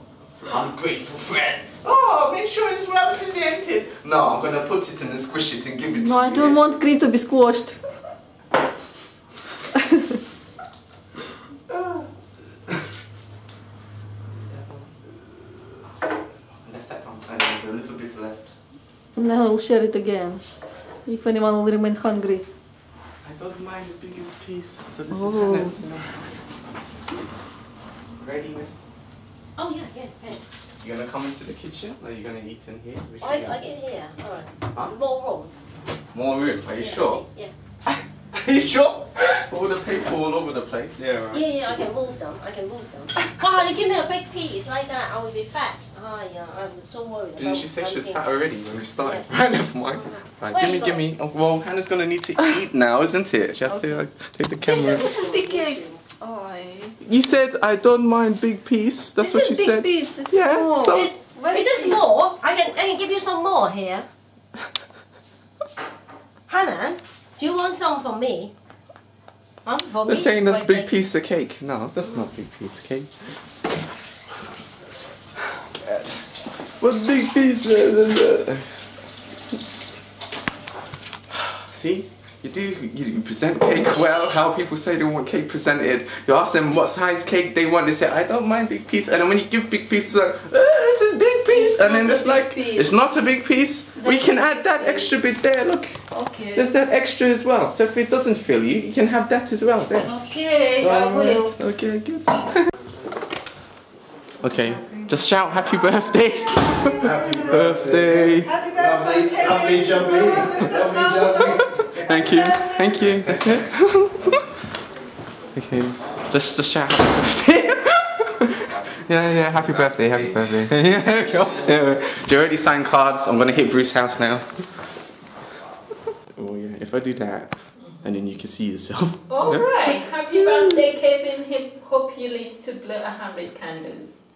Ungrateful friend. Oh, make sure it's well presented. No, I'm gonna put it in and squish it and give it to you. No. I don't want cream to be squashed. That's that one. And there's a little bit left. And then I'll share it again. If anyone will remain hungry. I don't mind the biggest piece. So this Oh. is Hannah's. You know. Ready, miss? Oh yeah, yeah. yeah. You're gonna come into the kitchen or you gonna eat in here? Which I. I get here. Alright. Huh? More room. More room. Are you Yeah, sure? Yeah. Are you sure? All the paper all over the place. Yeah, right. Yeah, yeah, I can move them. I can move them. wow, you give me a big piece like that, I will be fat. Ah, yeah, I'm so worried. Didn't she say she was fat already when we started? Yeah. Right, never mind. Right, Where give me, give me. Oh, well, Hannah's gonna need to eat now, isn't it? She has to uh, take the This camera. is, this is big cake. Oh, You said I don't mind big piece. That's this what is you big said. piece. It's Yeah, small. so- Is, Very is this more? I can, I can give you some more here. Hannah, do you want some from me? Huh? For They're me? saying that's Wait, big piece of cake. No, that's not big piece of cake. What big piece? See, you do you, you present cake well. How people say they want cake presented. You ask them what size cake they want. They say I don't mind big piece. And then when you give big pieces, like "Uh, it's a big piece. It's and then not it's like piece. it's not a big piece. we can add that big extra bit there. Look, Okay. there's that extra as well. So if it doesn't fill you, you can have that as well. There. Okay, I will. Okay, good. okay, just shout happy birthday. Happy Birthday. Lovely, lovely jubbly. Lovely jubbly. Thank you. Thank you. That's it. okay, just just shout happy birthday. yeah, yeah, happy birthday, happy birthday. yeah, there we go. Yeah. Do you already sign cards? I'm gonna hit Bruce's house now. oh yeah, if I do that, and then you can see yourself. All right. Happy birthday, Kevin. Hope you live to blow a hundred candles.